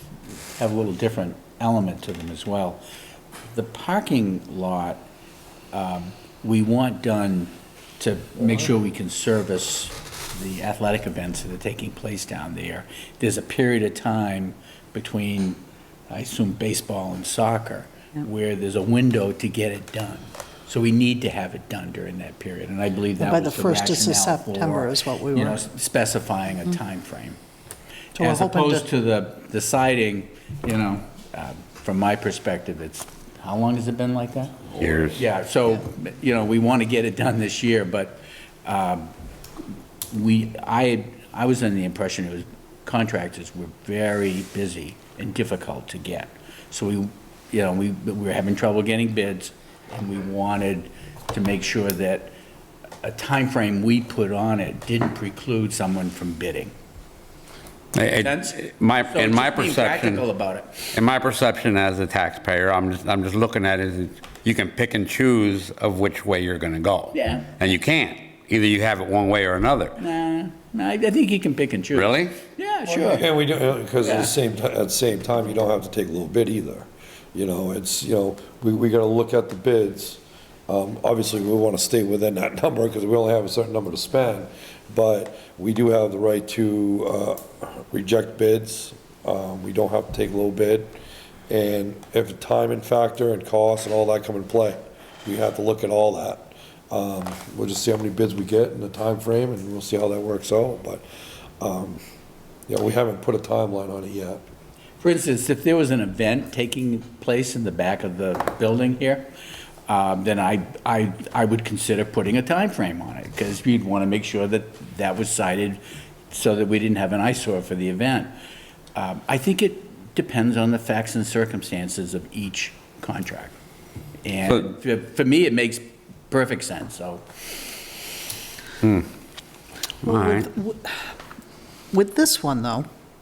have a little different element to them as well. The parking lot, um, we want done to make sure we can service the athletic events that are taking place down there. There's a period of time between, I assume, baseball and soccer, where there's a window to get it done. So we need to have it done during that period, and I believe that By was the the 1st of rationale for, September is what we you were- know, specifying a timeframe. Mm. So we're As hoping to- opposed to the, the siding, you know, uh, from my perspective, it's, how long has it been like that? Years. Yeah, so, you know, we want to get it done this year, but um, we, I, I was under the impression it was, contractors were very busy and difficult to get. So we, you know, we, we were having trouble getting bids, and we wanted to make sure that a time frame we put on it didn't preclude someone from bidding. It- Sense? it- My, So in my just being Practical perception, about it. in my perception as a taxpayer, I'm just, I'm just looking at it, you can pick and choose of which way you're gonna go. Yeah. And you can't. Either you have it one way or another. Nah, nah, I I think he can pick and choose. Really? Oh, Yeah, sure. And we do, because at Yeah. the same, ti- at the same time, you don't have to take a little bid either. You know, it's, you know, we, we gotta look at the bids. Um, obviously, we wanna stay within that number, because we only have a certain number to spend. But we do have the right to, uh, reject bids. Um, we don't have to take a little bid. And if the time and factor and cost and all that come in play, we have to look at all that. Um, we'll just see how many bids we get and the time frame, and we'll see how that works out, but, um, yeah, we haven't put a timeline on it yet. For instance, if there was an event taking place in the back of the building here, um, then I, I, I would consider putting a time frame on it, because we'd want to make sure that that was cited so that we didn't have an eyesore for the event. Um, I think it depends on the facts and circumstances of each contract. And for- for me, it makes perfect sense, so. All right. With this one, though,